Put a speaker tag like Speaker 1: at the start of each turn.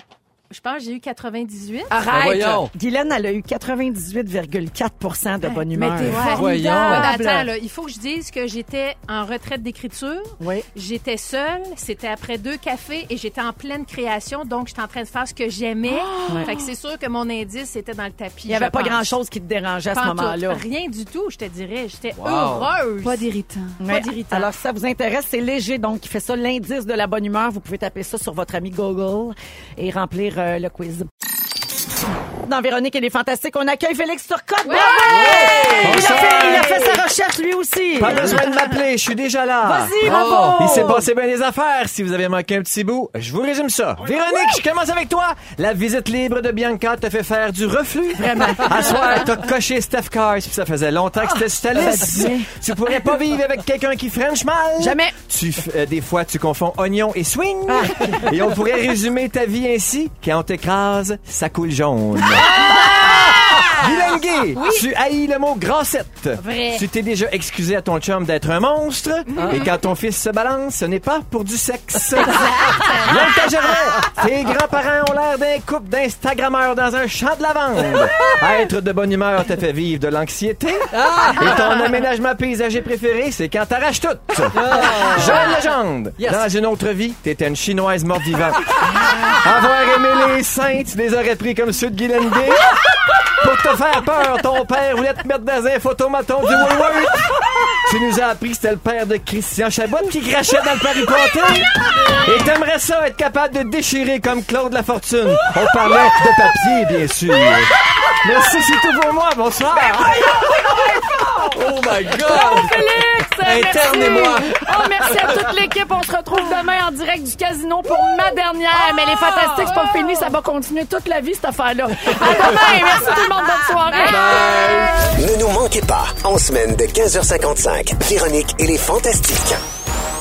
Speaker 1: Je pense que j'ai eu 98.
Speaker 2: Ben voyons.
Speaker 3: Guylaine, elle a eu 98,4 de Ah, bonne humeur.
Speaker 4: t'es
Speaker 1: Ouais.
Speaker 2: Voyons.
Speaker 1: Ouais, mais
Speaker 3: Formidable.
Speaker 1: attends, là, il faut que je dise que j'étais en retraite d'écriture.
Speaker 3: Oui.
Speaker 1: J'étais seule, c'était après deux cafés et j'étais en pleine création, donc j'étais en train de faire ce que j'aimais. Fait que c'est sûr que mon indice était dans le tapis.
Speaker 3: Ah! Il n'y avait
Speaker 1: je
Speaker 3: pas
Speaker 1: pense.
Speaker 3: grand-chose qui te dérangeait à
Speaker 1: Pas
Speaker 3: ce
Speaker 1: en tout.
Speaker 3: moment-là.
Speaker 1: Rien du tout, je te dirais. J'étais
Speaker 2: Wow.
Speaker 1: heureuse.
Speaker 4: Pas d'irritant.
Speaker 3: Ouais.
Speaker 1: d'irritant.
Speaker 3: Alors, si ça vous intéresse, c'est léger. Donc, il fait ça l'indice de la bonne humeur. Vous pouvez taper ça sur votre ami Google et remplir euh, le quiz. Dans Véronique, elle est fantastique. On accueille Félix Turcotte. Bravo! Il, a
Speaker 5: Bonsoir.
Speaker 3: fait, il a fait sa recherche lui aussi.
Speaker 5: Pas besoin de m'appeler, je suis déjà là.
Speaker 3: Vas-y, bravo!
Speaker 5: Il s'est passé bien des affaires. Si vous avez manqué un petit bout, je vous résume ça. Véronique, je commence avec toi. La visite libre de Bianca te fait faire du reflux. Vraiment. À soir, t'as coché Steph Cars, puis ça faisait longtemps que c'était sur ta
Speaker 3: Ah,
Speaker 5: liste. Tu pourrais pas vivre avec quelqu'un qui French mal.
Speaker 3: Jamais.
Speaker 5: Tu, f- euh, des fois, tu confonds oignon et swing.
Speaker 3: Ah.
Speaker 5: Et on pourrait résumer ta vie ainsi. Quand on t'écrase, ça coule jaune. Guylaine Gay, tu haïs le mot grassette.
Speaker 1: Vrai.
Speaker 5: Tu t'es déjà excusé à ton chum d'être un monstre. Et quand ton fils se balance, ce n'est pas pour du sexe. Bianca Gervais, tes grands-parents ont l'air d'un couple d'Instagrammeurs dans un champ de lavande. Être de bonne humeur te fait vivre de l'anxiété. Et ton aménagement paysager préféré, c'est quand t'arraches tout. Jeune légende. Dans une autre vie, t'étais une chinoise mort-vivante. Avoir aimé les saints, tu les aurais pris comme ceux de Guylaine Gay. Pour te faire peur, ton père voulait te mettre dans un photomaton du Woolworth. Tu nous as appris que c'était le père de Christian Chabot qui crachait dans le paris pontin Et t'aimerais ça être capable de déchirer comme Claude Lafortune. On parlait de papier, bien sûr. Merci, c'est tout pour moi. Bonsoir.
Speaker 2: Oh my God!
Speaker 3: Félix!
Speaker 2: Internez-moi.
Speaker 3: merci. Oh, merci à toute l'équipe. On se retrouve demain en direct du casino pour ma dernière. Mais les fantastiques, c'est pas fini. Ça va continuer toute la vie, cette affaire-là. À demain. Merci tout le monde. Bonne soirée.
Speaker 6: Ne nous manquez pas, en semaine de 15h55, Véronique et les Fantastiques.